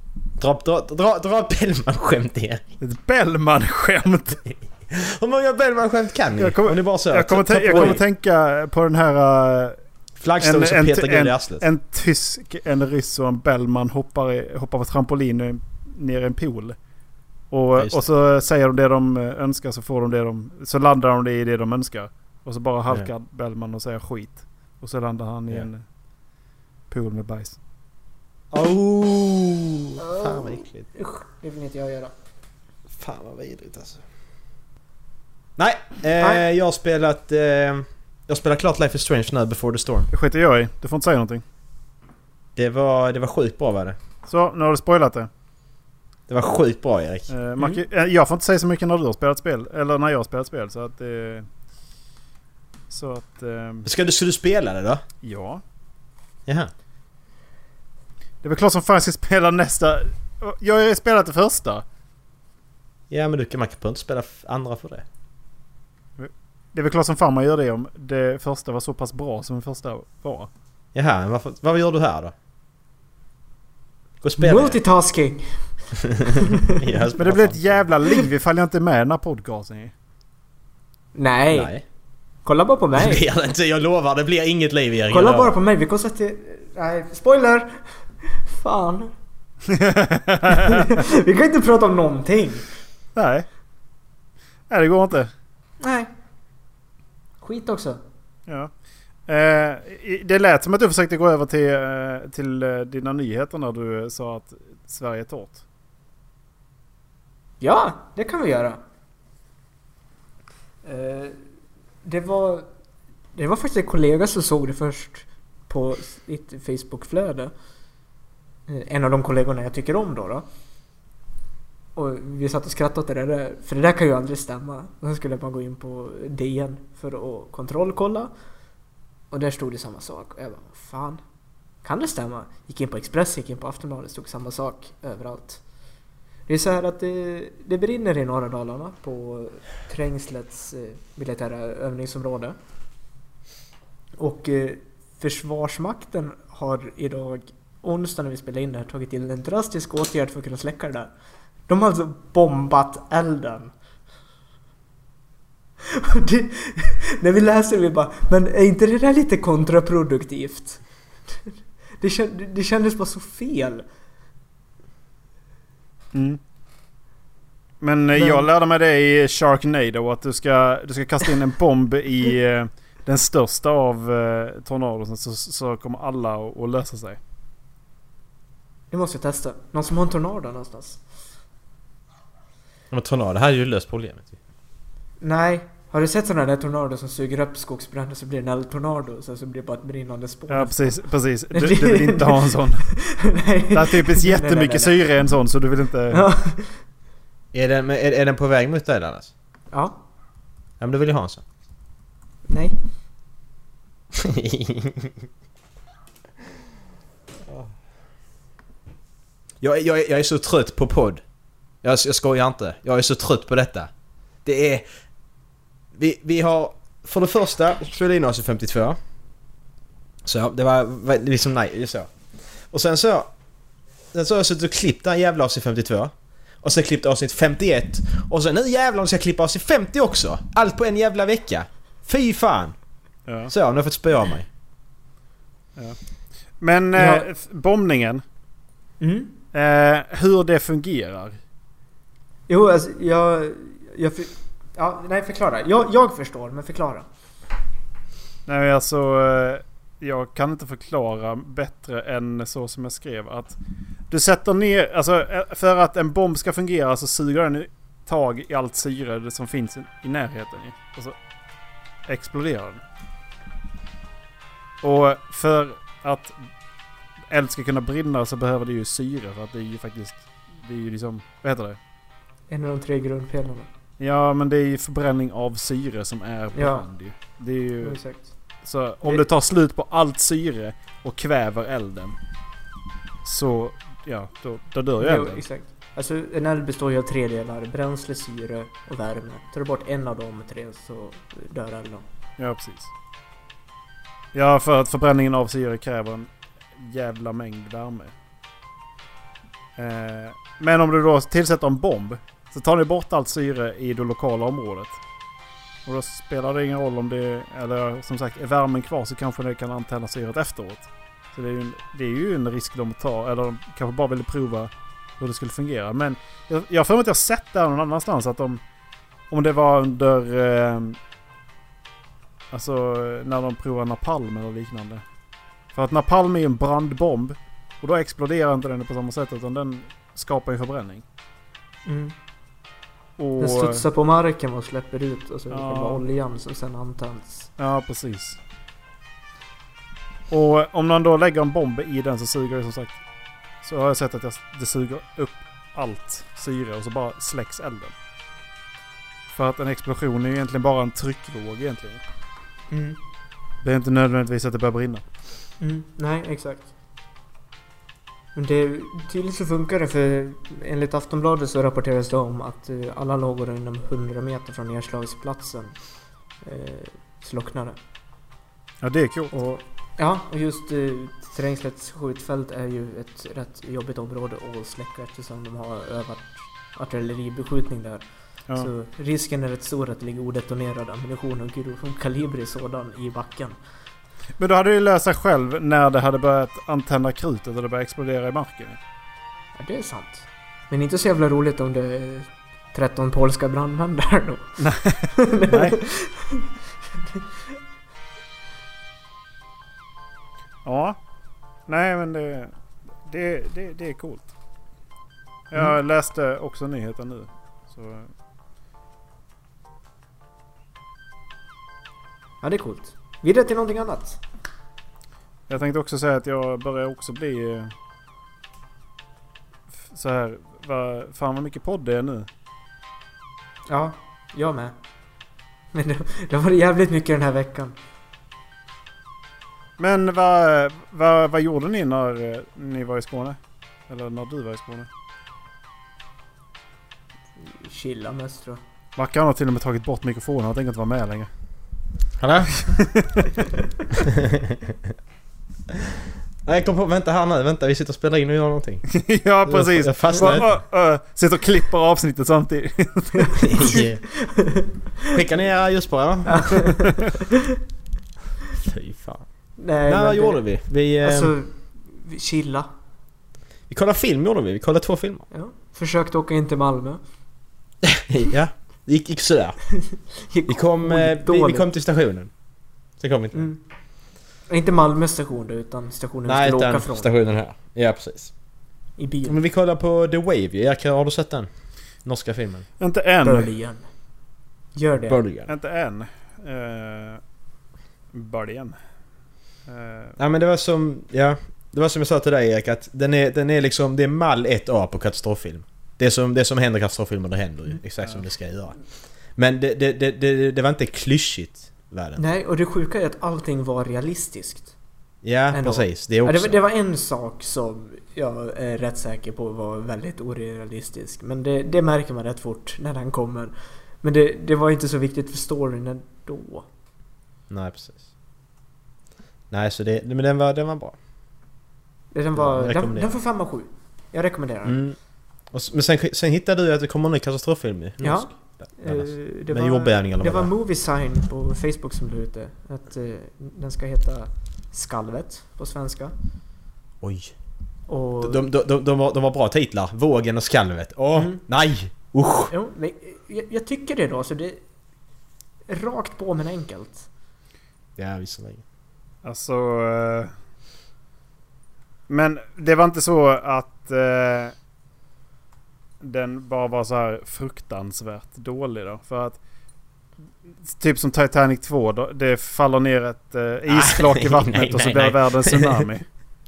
Dra, dra, dra, dra Bellman-skämt igen. Ett Bellman-skämt. Hur många Bellman-skämt kan ni? Jag kommer- Om ni bara så. Jag kommer, ta- tän- ta jag på kommer er. tänka på den här... eh, Flaggstång som Peter Guld i arslet. en tysk, en ryss och en Bellman hoppar, i- hoppar på trampolin i- ner i en pool. Och, Ja, just och så säger de det de eh, önskar så får de det de... Så landar de det i det de önskar. Och så bara halkar Bellman och säger skit. Och så landar han i Ja. en pool med bajs. Oh, fan vad äckligt. Usch, det vill inte jag göra. Fan vad vidrigt alltså. Nej, eh, Nej. jag har spelat... Eh, jag spelar klart Life is Strange nu, Before the Storm. Det skiter jag i. Du får inte säga någonting. Det var, det var sjukt bra var det. Så, nu har du spoilat det. Det var sjukt bra Erik. Eh, Macke, eh, Jag får inte säga så mycket när du har spelat spel. Eller när jag har spelat spel. Så att... Eh, så att... Eh, Ska du, ska du spela det då? ja. Jaha. Det är väl klart som fan jag ska spela nästa. Jag har ju spelat det första. Ja men du kan, man kan inte spela f- andra för det. Det är väl klart som fan man gör det om det första var så pass bra som det första var. Jaha, men varför, vad gör du här då? Gå och spela det. Multitasking! Ja, Men det blir ett jävla liv ifall jag inte är med i den här podcasten ju. Nej. Nej. kolla bara på Det mig. blir det inte, jag lovar. Det blir inget liv Erik. Kolla jag bara lovar. på mig, vi konstaterar... Nej, spoiler! Fan. vi kan inte prata om någonting. Nej. Nej det går inte. Nej. Skit också. Ja. Eh, i- det lät som att du försökte gå över till, eh, till eh, dina nyheter när du eh, sa att Sverige är torrt. Ja, det kan vi göra. Eh, det var... Det var faktiskt en kollega som såg det först på sitt Facebookflöde. Eh, En av de kollegorna jag tycker om då. då. Och vi satt och skrattade åt det där, för det där kan ju aldrig stämma. Och sen skulle man gå in på DN för att kontrollkolla. Och där stod det samma sak. Och jag bara, "Vad fan. Kan det stämma? Gick in på Express, gick in på Aftonbladet, stod samma sak överallt. Det är så här att det, det brinner i norra Dalarna på Trängslets eh, militära övningsområde. Och eh, Försvarsmakten har idag, onsdag när vi spelar in det här, tagit till en drastisk åtgärd för att kunna släcka det där. De har alltså bombat elden. Och Det, när vi läser det vi bara, men är inte det där lite kontraproduktivt? Det, kän- det kändes bara så fel. Mm. Men, eh, jag lärde mig det i Sharknado att du ska, du ska kasta in en bomb i eh, den största av eh, tornadon så, så kommer alla att att lösa sig. Det måste jag testa. Någon som har en tornado någonstans? Men tornado, det här är ju löst problemet ju. Nej. Har du sett sådana där tornador som suger upp skogsbränder så blir det en eldtornado sen så blir det bara ett brinnande spår? Ja precis, precis. Du, du vill inte ha en sån. Nej. Det är typiskt Nej, nej, nej, nej. jättemycket syre i en sån så du vill inte... Ja. Är den, men är, är den på väg mot dig Dallas? ja. Ja men du vill ju ha en sån. Nej. jag, är- jag, är- jag är så trött på podd. Jag, jag skojar inte. Jag är så trött på detta. Det är... Vi, vi har... För det första spelade in oss i 52. Så det var var liksom nej, så. Och sen så... Sen så har jag suttit och klippt den jävla avsnitt 52. Och sen klippt avsnitt 51. Och sen nu jävlar ska jag klippa avsnitt 50 också! Allt på en jävla vecka! Fy fan! Ja. Så, nu har jag fått spöa av mig. Men eh, Ja. f- bombningen. Mm. Eh, hur det fungerar. Jo, alltså jag... jag för, ja, nej, förklara. Jag, jag förstår, men förklara. Nej alltså, eh, jag kan inte förklara bättre än så som jag skrev. Att du sätter ner, alltså eh, för att en bomb ska fungera så suger den tag i allt syre som finns i- i närheten. ju. Och så exploderar den. Och för att eld ska kunna brinna så behöver det ju syre för att det är ju faktiskt, det är ju liksom, vad heter det? En av de tre grundpelarna. Ja men det är ju förbränning av syre som är brand ju. Det är ju... Mm. Exakt. Så om det tar slut på allt syre och kväver elden. Så, ja, då, då dör ju Jo, elden. exakt. Alltså en eld består ju av tre delar. Bränsle, syre och värme. Tar du bort en av de tre så dör elden. Ja, precis. Ja, för att förbränningen av syre kräver en jävla mängd värme. Eh, men om du då tillsätter en bomb så tar ni bort allt syre i det lokala området. Och då spelar det ingen roll om det eller som sagt är värmen kvar så kanske det kan antända syret efteråt. Så det är ju en, det är ju en risk de tar, eller de kanske bara ville prova hur det skulle fungera. Men jag- jag har för mig att jag har sett det här någon annanstans att de, om det var under eh, Alltså eh, när de provar napalm eller liknande. För att napalm är ju en brandbomb. Och då exploderar inte den på samma sätt utan den skapar ju förbränning. Mm. Och, Den studsar på marken och släpper ut och så är det Ja. själva oljan som sen antänds. Ja, precis. Och om man då lägger en bomb i den så suger det som sagt. Så har jag sett att jag, det suger upp allt syre och så bara släcks elden. För att en explosion är ju egentligen bara en tryckvåg egentligen. Mm. Det är inte nödvändigtvis att det börjar brinna. Mm. Nej, exakt. Men det, tydligen så funkar det för enligt Aftonbladet så rapporteras det om att eh, alla lågor inom 100 meter från nedslagsplatsen eh, slocknade. Ja, det är coolt. Och, ja, och just eh, Trängslets skjutfält är ju ett rätt jobbigt område att släcka eftersom de har övat artilleribeskjutning där. Ja. Så risken är rätt stor att det ligger odetonerad ammunition och grov kaliber i sådan i backen. Men då hade du ju löst sig själv när det hade börjat antända krutet och det började explodera i marken. Ja, det är sant. Men inte så jävla roligt om det är 13 polska brandmän där då. Nej. Ja. Nej men det, det, det, det är coolt. Jag läste också nyheten nu. Så, Ja, det är coolt. Vidare till någonting annat. jag tänkte också säga att jag börjar också bli eh, f- så här. Va, fan vad mycket podd det är nu. Ja, jag med. Men det, det har varit jävligt mycket den här veckan. Men vad va, vad gjorde ni när eh, ni var i Skåne? Eller när du var i Skåne? Chilla mest tror jag. Mackan har till och med tagit bort mikrofonen. Han tänker inte vara med längre. Hallå? Nej, jag kom på, vänta här nu, vänta vi sitter och spelar in och gör någonting. ja, precis. Jag fastnade. Va- va- ö, sitter och klipper avsnittet samtidigt. Skicka ner era ljusspår va? Fy fan. Nej, Nej, men vad det- gjorde vi? Vi, eh, Alltså, vi- chilla. vi kollade film gjorde vi, vi kollade två filmer. Ja. Försökte åka in till Malmö. ja, det gick, gick sådär. Gick Vi kom, eh, vi, vi skitdåligt. kom till stationen. Sen kom vi inte. Mm. Inte Malmö station då, utan stationen vi Nej, skulle åka utan från. stationen här. Ja, precis. I bil. Men vi kollar på The Wave Jerker, har du sett den? Norska filmen. inte än. Böljen. Gör det. Början. Inte än. Uh, Böljen. Eh, Ja men det var som, ja. Det var som jag sa till dig Erik att den är, den är liksom, det är mall 1A på katastroffilm. Det som, det som händer i katastroffilmer det händer Mm. ju. Exakt som det ska göra. Men det, det, det, det, det var inte klyschigt. Världen. Nej, och det sjuka är att allting var realistiskt. Ja Ändå. precis, det är Ja, också. det, var- det var en sak som jag är rätt säker på var väldigt orealistisk. Men det, det märker man rätt fort när den kommer. Men det, det var inte så viktigt för storyn ändå. Nej precis. Nej så det, men den var, den var bra. Den, var, Jag den, rekommenderar. den får 5 av 7. Jag rekommenderar den. Mm. Och, s- men sen, sen hittade du att det kommer en ny katastroffilm ju. Ja. norsk. Eh, Dallas. det Med var- jordbävning eller Det vad var det var. Moviesign på Facebook som la ut det. Att eh, den ska heta Skalvet på svenska. Oj. Och... De, de, de, de, var, de var bra titlar. Vågen och skalvet. Åh, Mm. nej! Usch! Jo, men jag, jag tycker det då. Så det... Rakt på men enkelt. Ja, visserligen. alltså... eh, men det var inte så att eh, den bara var så här fruktansvärt dålig då. För att Typ som Titanic 2, då, det faller ner ett eh, isflak i Nej, vattnet nej, och så nej, blir det nej. världens tsunami.